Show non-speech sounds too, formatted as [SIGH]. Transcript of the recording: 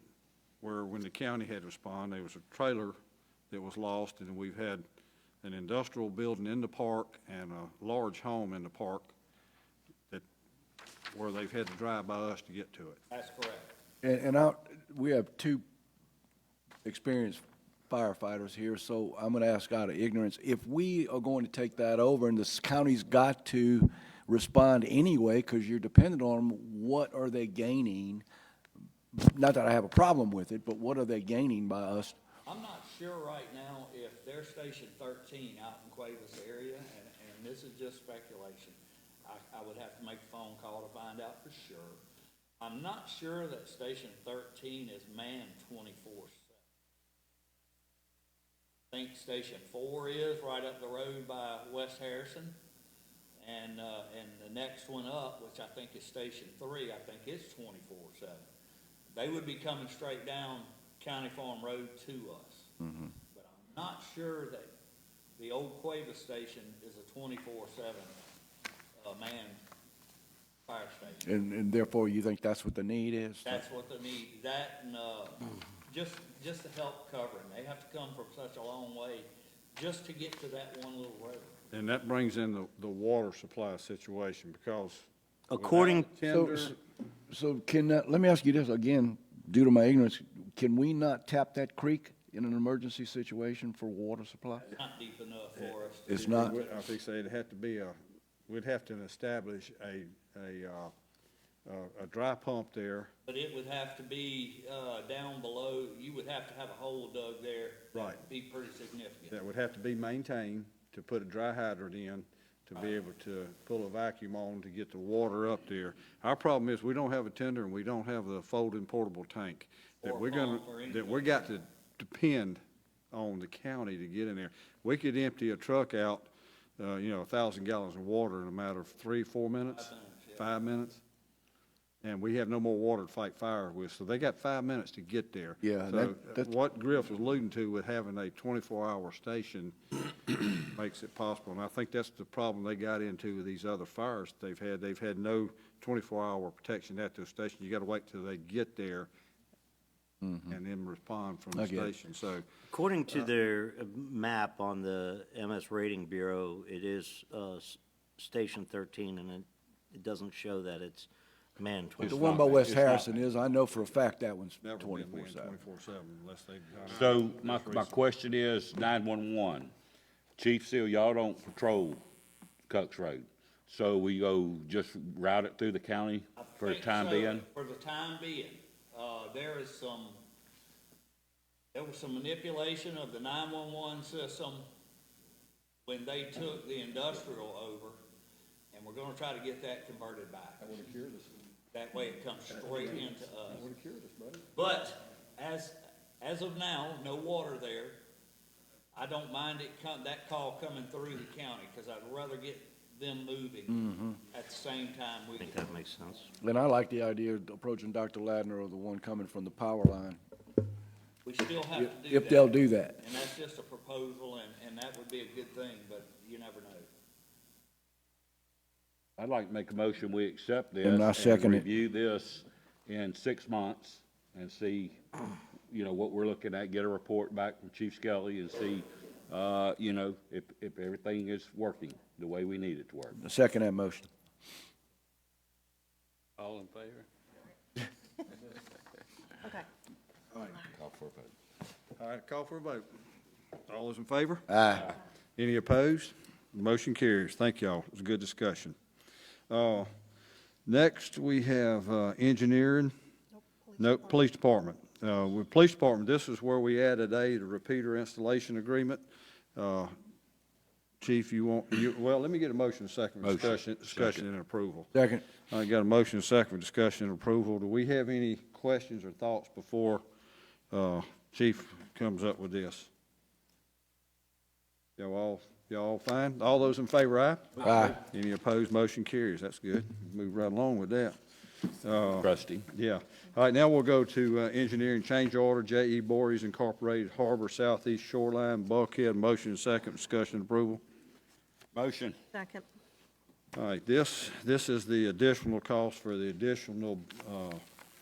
where when the county had to respond, there was a trailer that was lost, and we've had an industrial building in the park and a large home in the park that, where they've had to drive by us to get to it. That's correct. And, and I, we have two experienced firefighters here, so I'm gonna ask out of ignorance, if we are going to take that over and this county's got to respond anyway, cause you're dependent on them, what are they gaining? Not that I have a problem with it, but what are they gaining by us? I'm not sure right now if they're Station thirteen out in Cuevas area, and, and this is just speculation. I, I would have to make a phone call to find out for sure. I'm not sure that Station thirteen is manned twenty-four seven. I think Station four is right up the road by West Harrison. And, uh, and the next one up, which I think is Station Three, I think is twenty-four seven. They would be coming straight down County Farm Road to us. But I'm not sure that the old Cueva station is a twenty-four seven, uh, manned fire station. And, and therefore you think that's what the need is? That's what they need, that and, uh, just, just to help covering. They have to come from such a long way just to get to that one little road. And that brings in the, the water supply situation, because. without According- a So, Tender, so can, that- let me ask you this again, due to my ignorance, can we not tap that creek in an emergency situation for water supply? Not deep enough for us. to It's do not. I think so, it'd have to be a, we'd have to establish a, a, uh, a, a dry pump there. But it would have to be, uh, down below, you would have to have a hole dug there. that Right. would Be pretty significant. that would have to be maintained to put a dry hydrant in to be able to pull a vacuum on to get the water up there. Our problem is we don't have a tender and we don't have the folding portable tank Or that a we're gonna, pump or anything. that we're got to depend on the county to get in there. We could empty a truck out, uh, you know, a thousand gallons of water in a matter of three, four minutes, minutes, yeah. five minutes. And we have no more water to fight fire with, so they got five minutes to get there. Yeah, So that- that's- what Griff was alluding to with having a 24-hour [COUGHS] station makes it possible, and I think that's the problem they got into with these other fires they've had. They've had no 24-hour protection at their station. You got to wait till they get there and then respond from Mm-hmm. I the get it. station. So According to their uh, map on the MS Rating Bureau, it is uh, s- Station 13, and it- it doesn't show that it's manned The 24. one by West Harrison is, I know for a fact that one's never been twenty-four manned seven. 24/7 unless they. So my, my question is nine-one-one. Chief Seal, y'all don't patrol Cox Road. So we go just route it through the county I for the think time so, being? For the time being, uh, there is some, there was some manipulation of the nine-one-one system when they took the industrial over, and we're gonna try to get that converted back. That way it comes straight into us. But as, as of now, no water there. I don't mind it come, that call coming through the county, cause I'd rather get them Mm-hmm. moving at the same time we I think can. that makes sense. And I like the idea of approaching Dr. Ladner or the one coming from the power line, We still have to if, do that. if they'll do that. And that's just a proposal, and, and that would be a good thing, but you never know. I'd like to make a motion, we accept this. And I second it. Review this in six months and see, you know, what we're looking at, get a report back from Chief Skelly and see, uh, you know, if, if everything is working the way we need it to work. I Second that motion. All in favor? Okay. Call for a vote. All right, call for a vote. All those in favor? Aye. Any opposed? The Motion carries. Thank y'all. It was a good discussion. Uh, Next, we have uh, engineering. No, police department. Uh, With police department, this is where we added a repeater installation agreement. Uh, Chief, you want, you, well, let me get a motion, a second, for Motion. discussion, discussion and approval. Second. I got a motion, a second, for discussion and approval. Do we have any questions or thoughts before uh, Chief comes up with this? Y'all all, y'all all fine? All those in favor, aye? Aye. Any opposed, motion carries. That's good. Move right along with that. Trustee. Yeah. All right, now we'll go to uh, engineering change order, J.E. Bories Incorporated Harbor Southeast Shoreline Bulkhead. Motion, second, discussion and approval. Motion. Second. All right, this, this is the additional cost for the additional uh,